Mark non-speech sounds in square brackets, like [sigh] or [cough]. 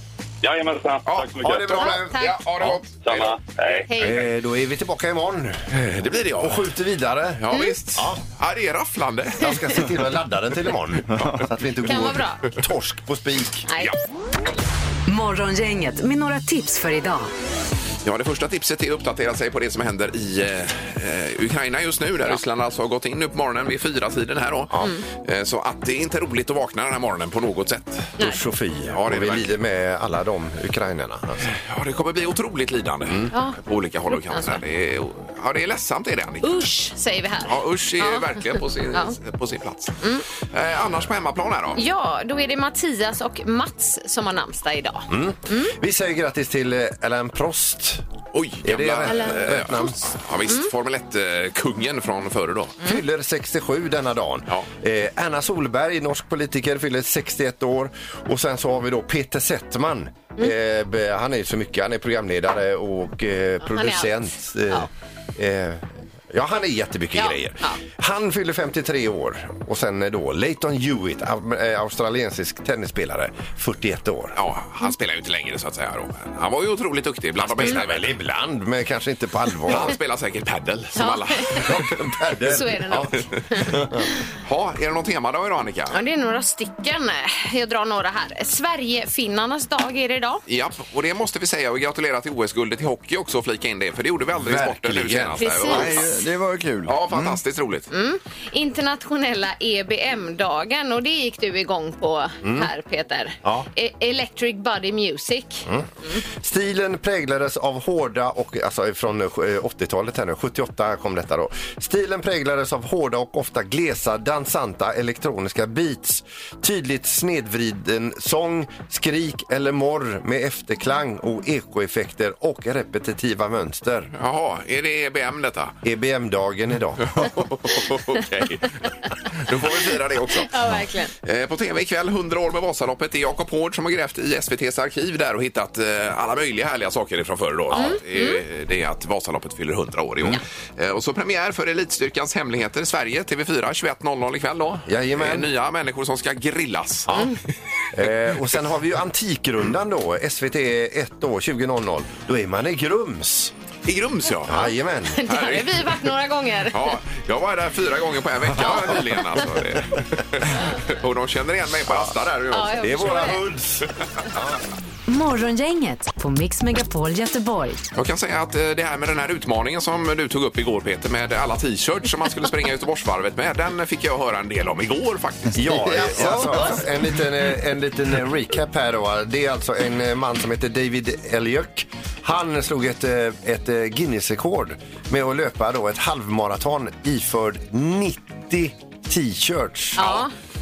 Jajamensan. Ja, Tack så mycket. ha det bra. Ja, tack. Ja, ha det gott. Hej Samma. Hej. Hej. [laughs] Eh, då är vi tillbaka imorgon. då. Eh, Det blir det Och ja. skjuter vidare. Ja visst. Ja. det är rafflande. Jag ska se till att ladda den till imorgon. Så att vi inte Kan går vara bra. torsk på spik. Nej. Ja. Morgongänget med några tips för idag. Ja, det första tipset är att uppdatera sig på det som händer i eh, Ukraina just nu, där Ryssland alltså har gått in nu på morgonen vid fyra tiden här då. Eh, så att det är inte roligt att vakna den här morgonen på något sätt. Usch Sofie, Ja, det är och vi verkligen. lider med alla de ukrainarna. Alltså. Ja, det kommer bli otroligt lidande Ja. på olika håll och kanter. Fruktansvärt. Det är, ja, det är ledsamt är det, Annika. Usch, säger vi här. Ja, usch är Ja. verkligen på sin, Ja. Mm. på sin plats. Eh, annars på hemmaplan här då? Ja, då är det Mattias och Mats som har namnsdag idag. Mm. Vi säger grattis till eh, Alain Prost. Oj, Är det gamla- rätt- eh, rätt namn? Ja, visst, Mm. Formel 1-kungen från förr då. Mm. Fyller 67 denna dagen. Ja. Eh, Anna Solberg, norsk politiker, fyller 61 år. Och sen så har vi då Peter Settman. Mm. Eh, be- han är ju så mycket. Han är programledare och eh, producent. allt. Ja. Eh, eh, ja, han är jättemycket Ja, grejer. ja. Han fyller 53 år. Och sen eh, då Leighton Hewitt, am- eh, australiensisk tennisspelare, 41 år. Ja, han spelar ju inte längre så att säga. Då. men Han var ju otroligt duktig. Bland de Mm. bästa i Väl världen. ibland, men kanske inte på Ja, allvar. Han spelar säkert padel som Ja. alla. Padel. [laughs] Så är det nog. Ha, är det någon temadag idag Annika? Ja, det är några stycken. Jag drar några här. Sverigefinnarnas dag är det idag. Ja, och det måste vi säga och gratulera till OS-guldet i hockey också och flika in det för det gjorde vi aldrig i sporten nu Verkligen. senast. Precis. Det, är ju- det var ju kul. Ja, fantastiskt roligt. Internationella EBM-dagen och det gick du igång på Mm. här Peter. Ja. E- Electric Body Music. Mm. Stilen präglades av hårda och, alltså från eh, 80-talet här nu, 78 kom detta då. Stilen präglades av hårda och ofta glesa, dansanta elektroniska beats. Tydligt snedvriden sång, skrik eller morr med efterklang och ekoeffekter och repetitiva mönster. Jaha, är det E [laughs] EBM detta? EBM-dagen idag. Okej. Då får vi fira det också. Ja, verkligen. Eh, På tv ikväll, 100 år med Vasaloppet. Det är Jakob Hård som har grävt i SVTs arkiv där och hittat eh, alla möjliga härliga saker från förr. Då. Det, Mm. är, det är att Vasaloppet fyller 100 år i år. Eh, Och så premiär för Elitstyrkans hemligheter, Sverige, TV4, 21.00 ikväll då. Jajamän. Eh, Nya människor som ska grillas. eh, och sen har vi ju Antikrundan då, SVT 1 då, 20.00. Då är man i Grums. [laughs] I Grums ja. Jajamän. Där har vi varit några gånger. Ja, jag var där fyra gånger på en vecka nyligen. [laughs] Alltså. Det- [laughs] Och de känner igen mig på Asta där. nu också. Ja, jag Det är förstår våra hoods. Morgongänget på Mix Megapol Göteborg. Jag kan säga att eh, det här med den här utmaningen som du tog upp igår Peter med alla t-shirts som man skulle springa Göteborgsvarvet med. Den fick jag höra en del om igår faktiskt. Ja, eh, alltså, en, liten, eh, en liten eh, recap här då. Det är alltså en eh, man som heter David Eljöck. Han slog ett, eh, ett eh, Guinness-rekord med att löpa då ett halvmaraton iförd 90 t-shirts. Ja,